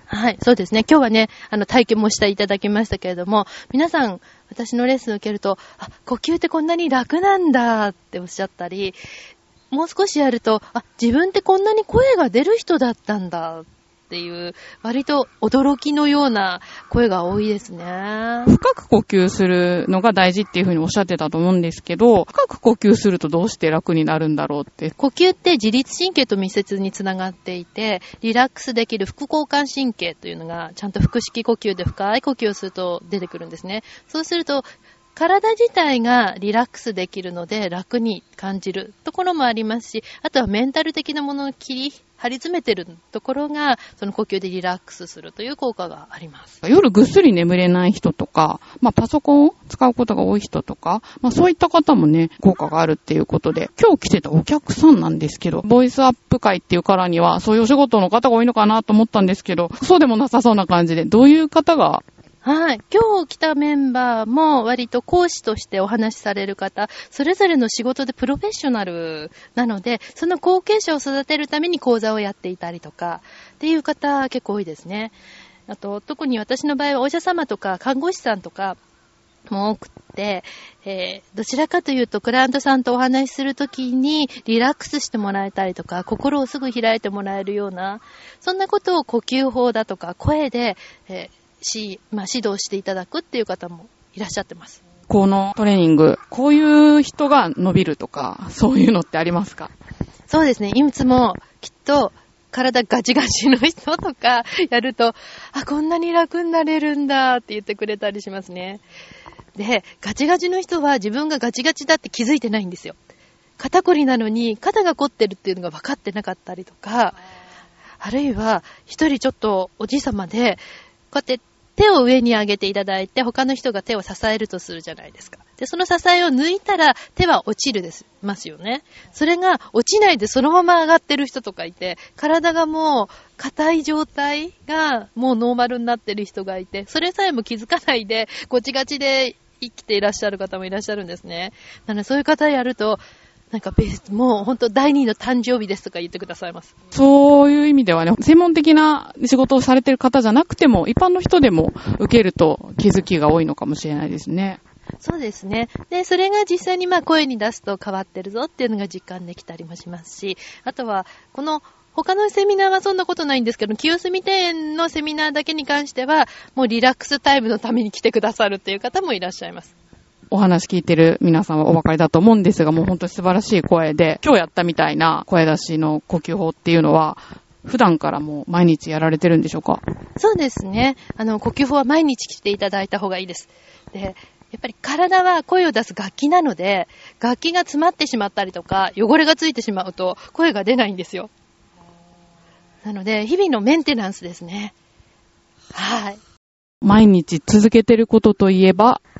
はい、そうですね。今日はね、あの、体験もしていただきましたけれども、皆さん、私のレッスン受けると、あ、呼吸ってこんなに楽なんだっておっしゃったり、もう少しやると、あ、自分ってこんなに声が出る人だったんだっていう、割と驚きのような声が多いですね。深く呼吸するのが大事っていうふうにおっしゃってたと思うんですけど、深く呼吸するとどうして楽になるんだろうって。呼吸って自律神経と密接につながっていて、リラックスできる副交感神経というのが、ちゃんと腹式呼吸で深い呼吸をすると出てくるんですね。そうすると、体自体がリラックスできるので楽に感じるところもありますし、あとはメンタル的なものを切り張り詰めてるところが、その呼吸でリラックスするという効果があります。夜ぐっすり眠れない人とか、まあパソコンを使うことが多い人とか、まあそういった方もね、効果があるっていうことで、今日来てたお客さんなんですけど、ボイスアップ会っていうからには、そういうお仕事の方が多いのかなと思ったんですけど、そうでもなさそうな感じで、どういう方がはい。今日来たメンバーも割と講師としてお話しされる方、それぞれの仕事でプロフェッショナルなので、その後継者を育てるために講座をやっていたりとか、っていう方結構多いですね。あと、特に私の場合はお医者様とか看護師さんとかも多くて、えー、どちらかというと、クライアントさんとお話しするときにリラックスしてもらえたりとか、心をすぐ開いてもらえるような、そんなことを呼吸法だとか声で、えーし、まあ、指導していただくっていう方もいらっしゃってます。このトレーニング、こういう人が伸びるとか、そういうのってありますか？そうですね。いつもきっと体ガチガチの人とかやると、あ、こんなに楽になれるんだって言ってくれたりしますね。で、ガチガチの人は自分がガチガチだって気づいてないんですよ。肩こりなのに肩が凝ってるっていうのが分かってなかったりとか、あるいは一人ちょっとおじい様で、こうやって手を上に上げていただいて、他の人が手を支えるとするじゃないですか。で、その支えを抜いたら手は落ちるです、ますよね。それが落ちないでそのまま上がってる人とかいて、体がもう硬い状態がもうノーマルになってる人がいて、それさえも気づかないで、ごちがちで生きていらっしゃる方もいらっしゃるんですね。なのでそういう方やると、なんかベース、もうほんと第二の誕生日ですとか言ってくださいます。そうい味ではね、専門的な仕事をされてる方じゃなくても、一般の人でも受けると気づきが多いのかもしれないですね。そうですね。で、それが実際にまあ声に出すと変わってるぞっていうのが実感できたりもしますし、あとは、この他のセミナーはそんなことないんですけど、清澄庭園のセミナーだけに関しては、もうリラックスタイムのために来てくださるっていう方もいらっしゃいます。お話聞いてる皆さんはお分かりだと思うんですが、もう本当に素晴らしい声で、今日やったみたいな声出しの呼吸法っていうのは、普段からもう毎日やられてるんでしょうか？そうですね。あの、呼吸法は毎日来ていただいた方がいいです。で、やっぱり体は声を出す楽器なので、楽器が詰まってしまったりとか、汚れがついてしまうと声が出ないんですよ。なので、日々のメンテナンスですね。はい。毎日続けてることといえば、